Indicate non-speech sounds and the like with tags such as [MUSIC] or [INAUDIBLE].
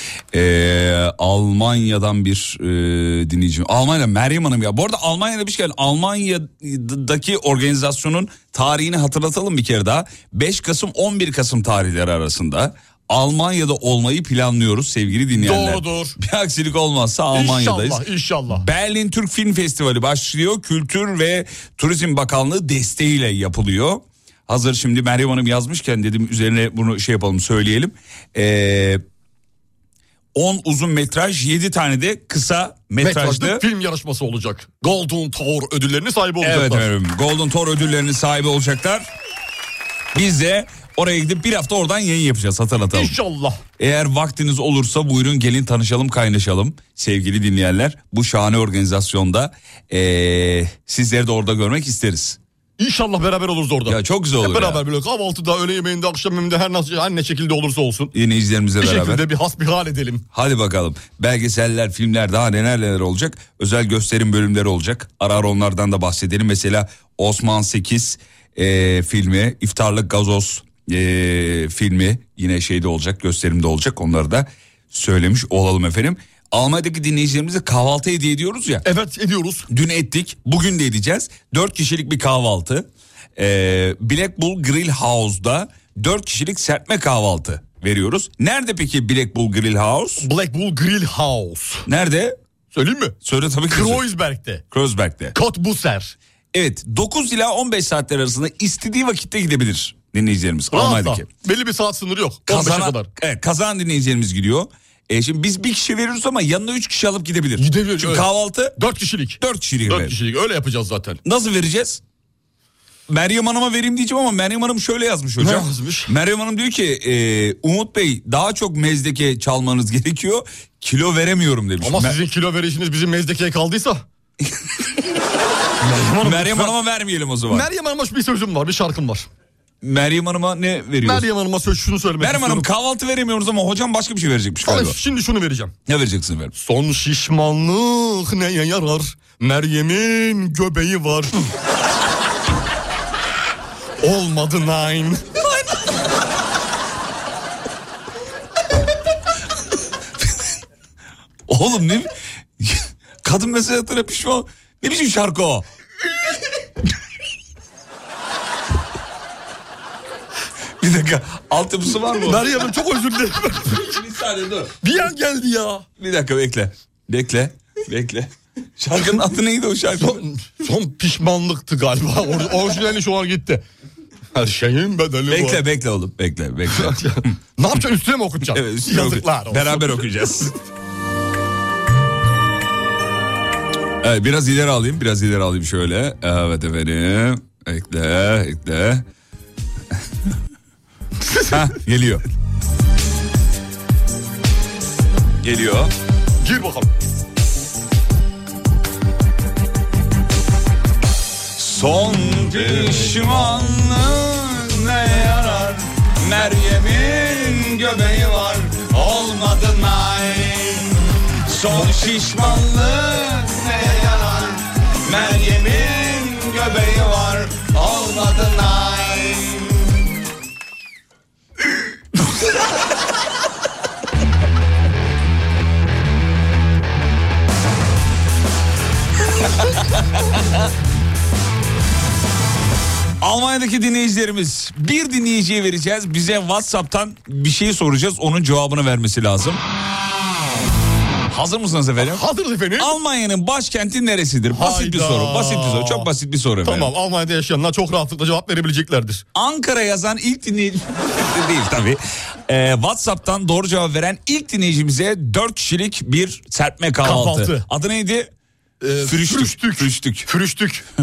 Ee, Almanya'dan bir e, dinleyicim. Almanya Meryem Hanım ya. Bu arada Almanya demişken Almanya'daki organizasyonun tarihini hatırlatalım bir kere daha. 5 Kasım 11 Kasım tarihleri arasında. Almanya'da olmayı planlıyoruz sevgili dinleyenler. Doğrudur. Bir aksilik olmazsa Almanya'dayız. İnşallah inşallah. Berlin Türk Film Festivali başlıyor. Kültür ve Turizm Bakanlığı desteğiyle yapılıyor. Hazır şimdi Meryem Hanım yazmışken dedim üzerine bunu şey yapalım söyleyelim. Ee, 10 uzun metraj 7 tane de kısa metrajlı. Metrajlı film yarışması olacak. Golden Tower ödüllerinin sahibi olacaklar. Evet efendim Golden Tor ödüllerinin sahibi olacaklar. Biz de oraya gidip bir hafta oradan yayın yapacağız hatırlatalım. İnşallah. Eğer vaktiniz olursa buyurun gelin tanışalım kaynaşalım sevgili dinleyenler. Bu şahane organizasyonda eee, sizleri de orada görmek isteriz. İnşallah beraber oluruz orada. Ya çok güzel olur Hep beraber ya. böyle kahvaltıda, öğle yemeğinde, akşam yemeğinde her nasıl her ne şekilde olursa olsun. Dinleyicilerimizle Bir beraber. şekilde bir hasbihal edelim. Hadi bakalım belgeseller filmler daha neler neler olacak. Özel gösterim bölümleri olacak. Ara ara onlardan da bahsedelim. Mesela Osman 8 eee, filmi İftarlık Gazoz eee, filmi yine şeyde olacak gösterimde olacak. Onları da söylemiş olalım efendim. Almanya'daki dinleyicilerimize kahvaltı hediye ediyoruz ya. Evet ediyoruz. Dün ettik, bugün de edeceğiz. Dört kişilik bir kahvaltı. Ee, Black Bull Grill House'da dört kişilik serpme kahvaltı veriyoruz. Nerede peki Black Bull Grill House? Black Bull Grill House. Nerede? Söyleyeyim mi? Söyle tabii ki. Kreuzberg'de. Kreuzberg'de. Kotbuser. Evet 9 ila 15 saatler arasında istediği vakitte gidebilir dinleyicilerimiz. Rahatla. Almanya'daki. Belli bir saat sınırı yok. 15'e kadar. Kazanan, evet, kazanan dinleyicilerimiz gidiyor. E, şimdi biz bir kişi veriyoruz ama yanına 3 kişi alıp gidebilir. Gidebilir, Çünkü evet. kahvaltı 4 kişilik. 4 kişilik. 4 evet. kişilik öyle yapacağız zaten. Nasıl vereceğiz? Meryem Hanım'a vereyim diyeceğim ama Meryem Hanım şöyle yazmış hocam. Ne yazmış? Meryem Hanım diyor ki e, Umut Bey daha çok mezdeke çalmanız gerekiyor. Kilo veremiyorum demiş. Ama Me- sizin kilo verişiniz bizim mezdekeye kaldıysa. Meryem Hanım'a vermeyelim o zaman. Meryem Hanım'a bir sözüm var, bir şarkım var. Meryem Hanım'a ne veriyoruz? Meryem, Meryem Hanım'a söz şunu söylemek Hanım istiyorum. kahvaltı veremiyoruz ama hocam başka bir şey verecekmiş Ama galiba. Şimdi şunu vereceğim. Ne vereceksin efendim? Son şişmanlık neye yarar? Meryem'in göbeği [LAUGHS] var. Olmadı Nine. Oğlum ne... [LAUGHS] Kadın mesela terapi şu an... Ne biçim şarkı o? bir dakika altyapısı var mı? Meryem Hanım çok özür dilerim. [LAUGHS] Bir saniye dur. bir an geldi ya. Bir dakika bekle. Bekle. [LAUGHS] Bekle. Şarkının adı neydi o şarkının? Son, son pişmanlıktı galiba. Or- Orijinali şu an gitti. Her şeyin bedeli var. Bekle bekle oğlum. Bekle bekle. [LAUGHS] Ne yapacaksın üstüne mi okutacaksın? Evet, üstüne Yazıklar oku- olsun. Beraber okuyacağız. Evet, biraz ileri alayım, biraz ileri alayım şöyle. Evet efendim. Ekle, [LAUGHS] ekle. Heh, geliyor. Geliyor. Gir bakalım. Son düşmanlık ne yarar? Meryem'in göbeği var olmadı naim. Son şişmanlık ne yarar? Meryem'in göbeği var olmadı naim. [LAUGHS] Almanya'daki dinleyicilerimiz bir dinleyiciye vereceğiz. Bize WhatsApp'tan bir şey soracağız. Onun cevabını vermesi lazım. Hazır mısınız efendim? Hazırız efendim. Almanya'nın başkenti neresidir? Basit bir Hayda. soru. Basit bir soru. Çok basit bir soru [LAUGHS] efendim. Tamam Almanya'da yaşayanlar çok rahatlıkla cevap verebileceklerdir. Ankara yazan ilk dinleyici [LAUGHS] değil tabii. Ee, WhatsApp'tan doğru cevap veren ilk dinleyicimize 4 kişilik bir serpme kahvaltı. Kahvaltı. Adı neydi? Fürüştük. Ee, Fürüştük. Fürüştük. Fürüştük.